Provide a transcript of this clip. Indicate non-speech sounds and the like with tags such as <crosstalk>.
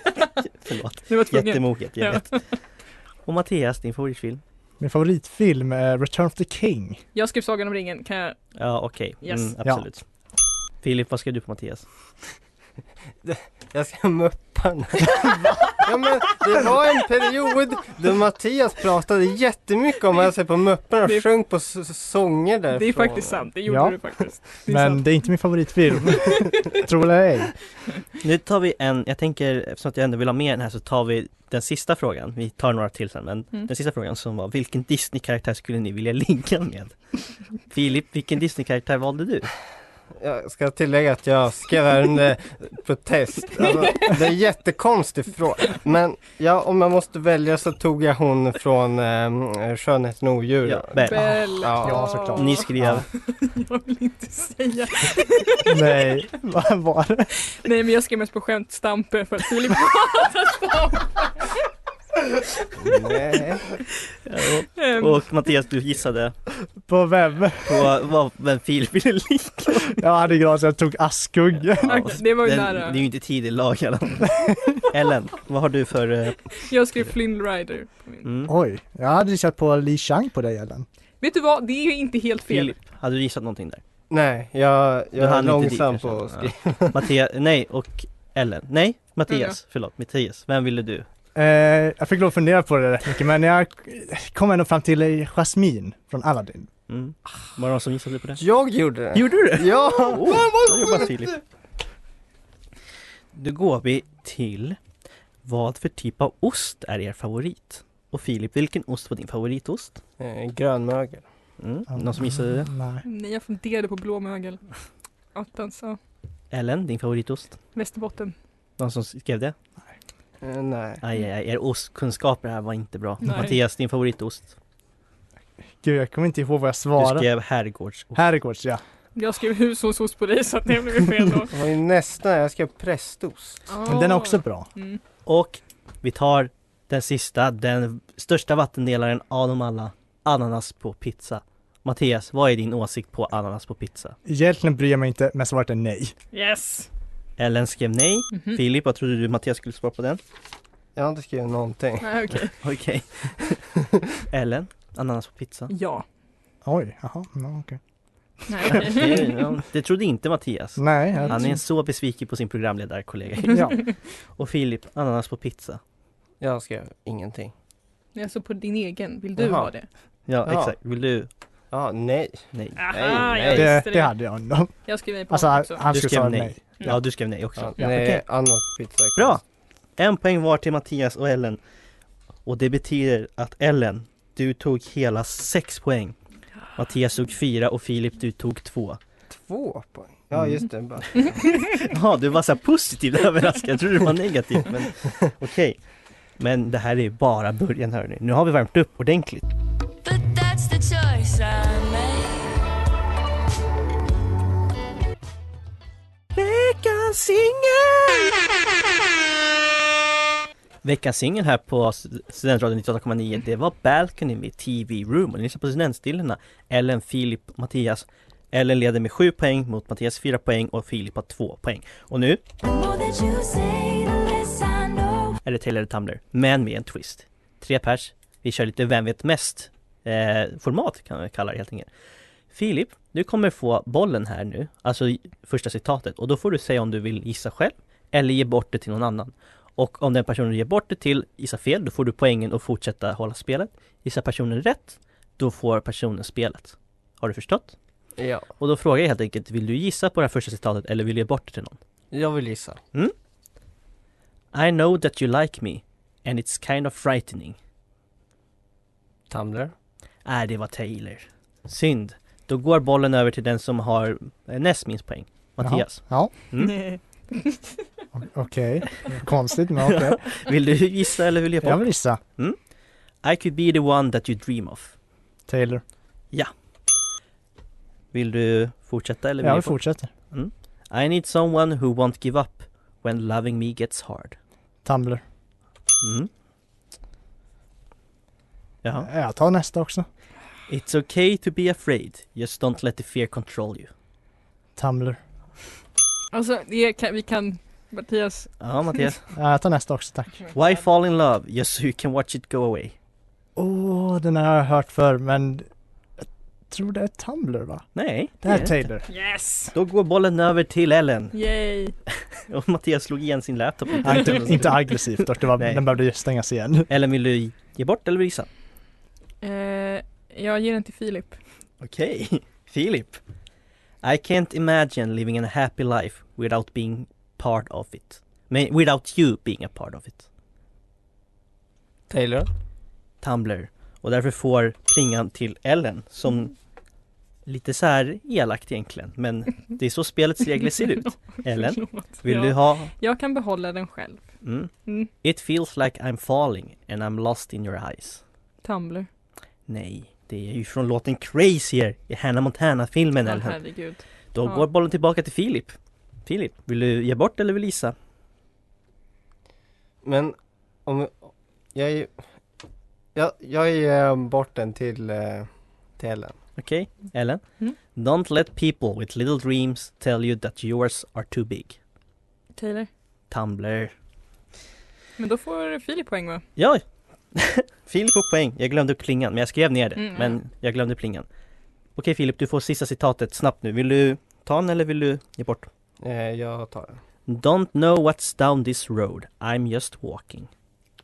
Förlåt. det var tvungen. Jättemoget, jag vet. Och Mattias, din favoritfilm? Min favoritfilm är Return of the King. Jag skrev Sagan om ringen. Kan jag... Ja, okej. Yes. Mm, absolut. Filip, vad skrev du på Mattias? Jag ska muppa nu. ja, men Det var en period då Mattias pratade jättemycket om att se på mupparna och Det- sjöng på s- s- sånger därifrån. Det är faktiskt sant, det gjorde Ja. du faktiskt. Det är Men sant. det är inte min <laughs> favoritfilm. Tror eller ej. Nu tar vi en, jag tänker eftersom att jag ändå vill ha med den här så tar vi den sista frågan. Vi tar några till sen men Mm. den sista frågan som var vilken Disney-karaktär skulle ni vilja <laughs> ligga med? Filip, vilken Disney-karaktär valde du? Jag ska tillägga att jag skrev här en eh, protest. Alltså, det är en jättekonstig fråga. Men ja, om jag måste välja så tog jag hon från eh, Skönheten och odjur. Ja, Bell. Väl, Ja, såklart. Ni skrev, <laughs> Jag vill inte säga. <laughs> Nej, vad var det? <laughs> Nej men jag skrev mest på skämt Stampe för att Filip hatar Stampe. Nej. <laughs> Ehm, och Mattias du gissade På vem? på vad, vem Filip ville ligga Jag hade glad så jag tog Askungen. med. okej, det var ju Den, det nära. är ju inte tid i lag i alla fall. <laughs> Ellen, vad har du för... eh, Jag skrev Flynn Rider. på min. Mm. Oj, jag hade kört på Li Chang på dig Ellen. Vet du vad, det är ju inte helt fel. Filip, hade du gissat någonting där? Nej, jag, Du jag hann är inte dit långsam kanske. på att skriva. Ja. Mattias, nej och Ellen, nej Mattias, förlåt Mattias, vem ville du? Eh, jag fick lov att fundera på det rätt mycket men jag kom ändå fram till eh, Jasmine från Aladdin. Mm. Var det någon som gissade på det? Jag gjorde det. Gjorde du det? Ja! Bra jobbat Filip! Då går vi till Vad för typ av ost är er favorit? Och Filip, vilken ost var din favoritost? Eh, Grönmögel. Mm. Någon som gissade det? Nej. Nej jag funderade på blåmögel. Attans, ja. Ellen, din favoritost? Västerbotten. Någon som skrev det? Eh, nej. Aj, aj, aj, er ostkunskaper här var inte bra. Nej. Mattias, din favoritost? Gud jag kommer inte ihåg vad jag Du svarade. skrev herrgårdsost. Herrgårds ja. Jag skrev hushållsost på dig så att det blev ju <laughs> fel då. Det var ju nästan, jag skrev prästost. Men den är också bra. Mm. Och vi tar den sista, den största vattendelaren av dem alla. Ananas på pizza. Mattias, vad är din åsikt på ananas på pizza? Egentligen bryr jag mig inte men svaret är nej. Yes! Ellen skrev nej. Mhm. Filip, vad trodde du Mattias skulle svara på den? Jag har inte skrivit någonting. Nej okej. <laughs> Okej. Ellen, ananas på pizza. Ja. Oj, jaha, no, okej. Nej okej. <laughs> Det, ja, det trodde inte Mattias. Nej, jag Han är så besviken på sin programledarkollega. Ja. Och Filip, ananas på pizza. Jag skrev ingenting. Alltså på din egen, vill du Jaha. ha det? Ja, Ja. exakt. Vill du? Ja, nej. Nej. Aha, Nej, jag nej. Det, visste det. det hade jag ändå. Jag skriver på Alltså honom han också. han Du skulle skrev svara nej. nej. Ja, du skrev nej också. Ja, Ja, nej, okej. annat pizza. Bra! En poäng var till Mattias och Ellen. Och det betyder att Ellen, du tog hela sex poäng. Mattias tog fyra och Filip du tog två. Två poäng. Ja, Mm. just det. Bara. Ja, du var så här positivt överraskad. Jag trodde du var negativ, men okej. Men det här är bara början hörni. Nu har vi värmt upp ordentligt. But that's the choice I made. Veckans singel! Veckans singel här på Stud- Studentradion 98,9 det var Balcony med TV Room och ni lyssnar på Studentstillena Ellen, Filip, Mattias Ellen leder med 7 poäng mot Mattias 4 poäng och Filip har 2 poäng Och nu The more that you say, the less I know. är det Taylor och Tumblr men med en twist Tre pers, vi kör lite Vem vet mest eh, format kan vi kalla det helt enkelt Filip, du kommer få bollen här nu, alltså i- första citatet och då får du säga om du vill gissa själv eller ge bort det till någon annan och om den personen du ger bort det till gissar fel, då får du poängen och fortsätta hålla spelet. Gissar personen rätt, då får personen spelet. Har du förstått? Ja, Och då frågar jag helt enkelt, vill du gissa på det här första citatet eller vill du ge bort det till någon? jag vill gissa. I know that you like me, and it's kind of frightening. Tumblr. Nej, det var Taylor. Synd. Då går bollen över till den som har eh, näst minst poäng. Mattias. Mm. Ja, Nej. o- okej. Konstigt men okej. Vill du gissa eller vill du ge Jag bort? vill gissa. I could be the one that you dream of. Taylor. Vill du fortsätta eller vill Ja, du vi ge bort? fortsätter. I need someone who won't give up when loving me gets hard. Tumblr. Mm. Jaha. Ja. Eh, Jag tar nästa också. It's okay to be afraid, just don't let the fear control you. Tumblr. <laughs> Alltså det kan, vi kan Mattias, <laughs> Ja, Mattias. Ja, Eh, jag tar nästa också tack. Why fall in love, just so you can watch it go away. Åh, den har jag hört förr men jag tror det är Tumblr va? Nej, Det här är är det inte. Taylor. Yes! Då går bollen över till Ellen. Yay! Och Mattias slog igen sin laptop. Nej, inte, <laughs> inte aggressivt dock, det var, Nej. den behövde ju stängas igen. Ellen, vill du ge bort eller gissa? Eh, jag ger den till Filip. Okej, Filip. I can't imagine living a happy life without being part of it. Men without you being a part of it. Taylor? Tumblr. Och därför får plingan till Ellen som lite så här elakt egentligen. Men det är så spelets regler ser <laughs> ut. Ellen, Förlåt. vill ja. du ha? Jag kan behålla den själv. Mm. Mm. It feels like I'm falling and I'm lost in your eyes. Tumblr. Nej, det är ju från låten Crazier i Hannah Montana-filmen Ja, Ellen. herregud. Då Ja. går bollen tillbaka till Filip. Filip, vill du ge bort eller vill du gissa? Men om jag är- jag, jag ger bort den till, eh, till Ellen. Okej, Ellen? Mm. Don't let people with little dreams tell you that yours are too big. Taylor. Tumblr. Men då får Filip poäng va? Ja! <laughs> Filip får poäng. Jag glömde plingan, men jag skrev ner det. Mm, ja. Men jag glömde plingan. Okej Filip, du får sista citatet snabbt nu. Vill du ta den eller vill du ge bort? Eh, jag tar den. Don't know what's down this road, I'm just walking.